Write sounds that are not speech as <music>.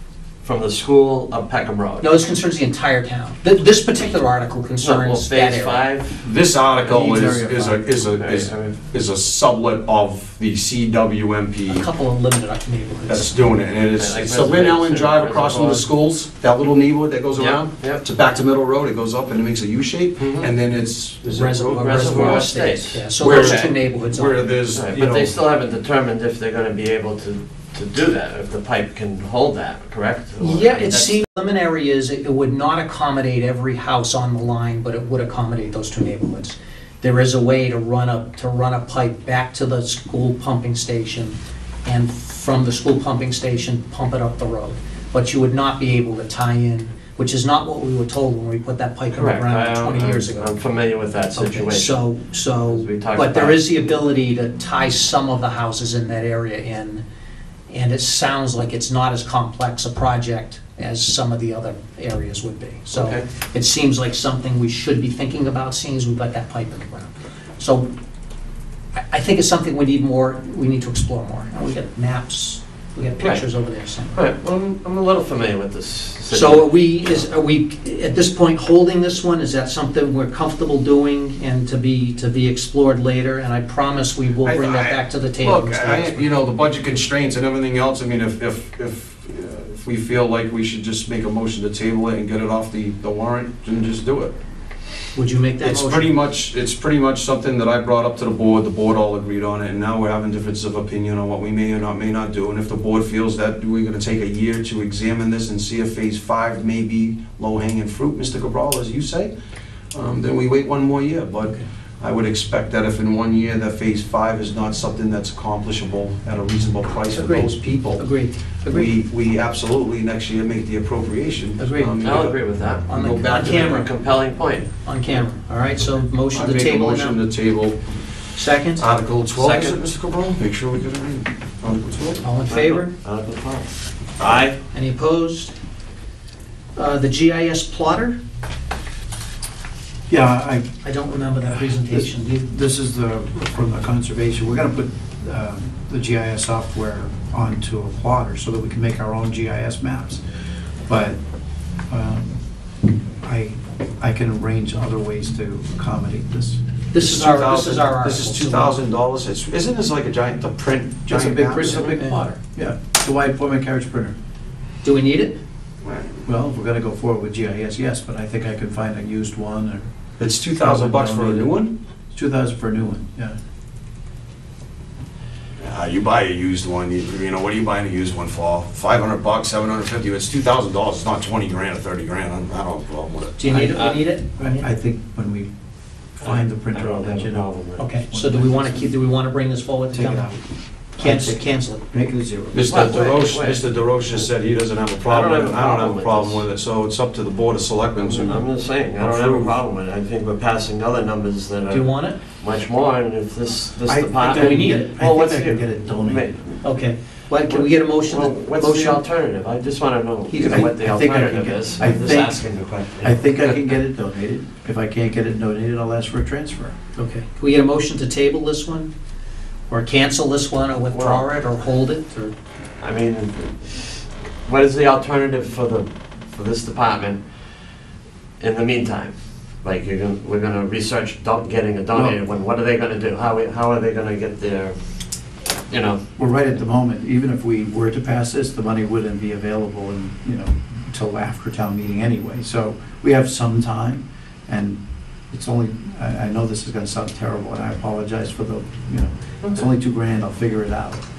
from the school up Peckham Road. No, this concerns the entire town. Th- This particular article So, well, concerns that phase area. five? This article is, is a, is a, Okay, is- I mean, is a sublet of the A CWMP couple of limited uh, neighborhoods. that's doing it, and it is, I like it's the Lynn Ellen residents, Drive across from the reservoir. schools, that little neighborhood that goes Yep, around. yep. To back to Middle Road, it goes up and it makes a U shape, Mhm. and then it's, is it Mm-hmm. Reservoir, Road- Reservoir Reservoir Estates. Estates. Yeah, so Where those that- two neighborhoods. are- where there's, Right, you But they know, still haven't determined if they're gonna be able to, to do that, if the pipe can hold that, correct? Or- Yeah, I mean, it that's- seems preliminary is it it would not accommodate every house on the line, but it would accommodate those two neighborhoods. There is a way to run a, to run a pipe back to the school pumping station and from the school pumping station, pump it up the road. But you would not be able to tie in, which is not what we were told when we put that pipe in the Correct, ground I- 20 years ago. I'm familiar with that Okay, situation. so, so, As we talked but there about. is the ability to tie some of the houses in that area in, and it sounds like it's not as complex a project as some of the other areas would be. So Okay. it seems like something we should be thinking about, seeing as we've got that pipe in the ground. So I, I think it's something we need more, we need to explore more. Now, we got maps, we got Right. pictures over there somewhere. Right, well, I'm, I'm a little familiar with this situation. So are we, is, are we, at this point, holding this one? Is that something we're comfortable doing and to be, to be explored later? And I promise we will bring that back to the table. Look, Mr. I, Axman. you know, the budget constraints and everything else, I mean, if, if, if, uh, if we feel like we should just make a motion to table it and get it off the, the warrant, then just do it. Would you make that It's pretty motion? much, it's pretty much something that I brought up to the board, the board all agreed on it, and now we're having differences of opinion on what we may or not, may not do, and if the board feels that we're gonna take a year to examine this and see if phase five may be low-hanging fruit, Mr. Cabral, as you say, um, then we wait one more year, but I would expect that if in one year that phase five is not something that's accomplishable at a reasonable price for Agreed. those people, Agreed, agreed. we, we absolutely next year make the appropriation. Agreed. Um, I'll agree with that. On go the, back on to A camera, compelling point. on camera. All right, so I motion to make a table it motion Uh, now. to table Second, Article 12, is it, Second. Mr. Cabral? Make sure we get it in. Article 12? all in favor? Article twelve. Aye. Any opposed? Uh, the GIS plotter? Yeah, I, I don't remember that this presentation. Do you- this is the, from the conservation, we're gonna put uh, the GIS software onto a plotter so that we can make our own GIS maps. But um, I, I can arrange other ways to accommodate this. This is our, this is our 2000 article. This is so- $2,000. It's- Isn't this like a giant, the print, It's a giant big, map? it's a big plotter, yeah. So why put my carriage printer? Do we need it? Well, if we're gonna go forward with GIS, yes, but I think I can find a used one or, It's 2,000 bucks for a new one? it's two thousand for a new one, yeah. Uh, You buy a used one, you- you know, what are you buying a used one for? 500 bucks, 750, it's $2,000, it's not 20 grand or 30 grand, I'm- I don't have a problem with it. Do you need it? We need it? We need it? I I think when we find the printer, I'll let you know. Okay, so do we want to keep, do we want to bring this forward to Take it come? out, Cancel, cancel it. make it a zero. Mr. Wait, wait, DeRoche, wait. Mr. DeRoche has said he doesn't have a problem with it, and I don't have a problem this. with it, so it's up to the Board of Selectmen to I'm just saying, I don't have a problem with it. I think we're passing other numbers that Do you are want it? much more, and if this, this I- I department... think we need it. I Well, think what's I the- can get it donated. Okay. Well, can we get a motion? Well, What's the Motion- alternative? I just want to know You can- what the I think I can alternative get- is. I I'm just think- asking the question. I think I can get it donated. If I can't get it donated, I'll ask for a transfer. Okay. Can we get a motion to table this one? Or cancel this one, or withdraw it, or hold it, or? <laughs> I mean, what is the alternative for the, for this department in the meantime? Like, you're gonna, we're gonna research don't getting a donated one, what are they gonna do? How, we- how are they gonna get their, you know? Well, right at the moment, even if we were to pass this, the money wouldn't be available and, you know, until after town meeting anyway. So we have some time and it's only, I, I know this is gonna sound terrible and I apologize for the, you know, it's only two grand, I'll figure it out.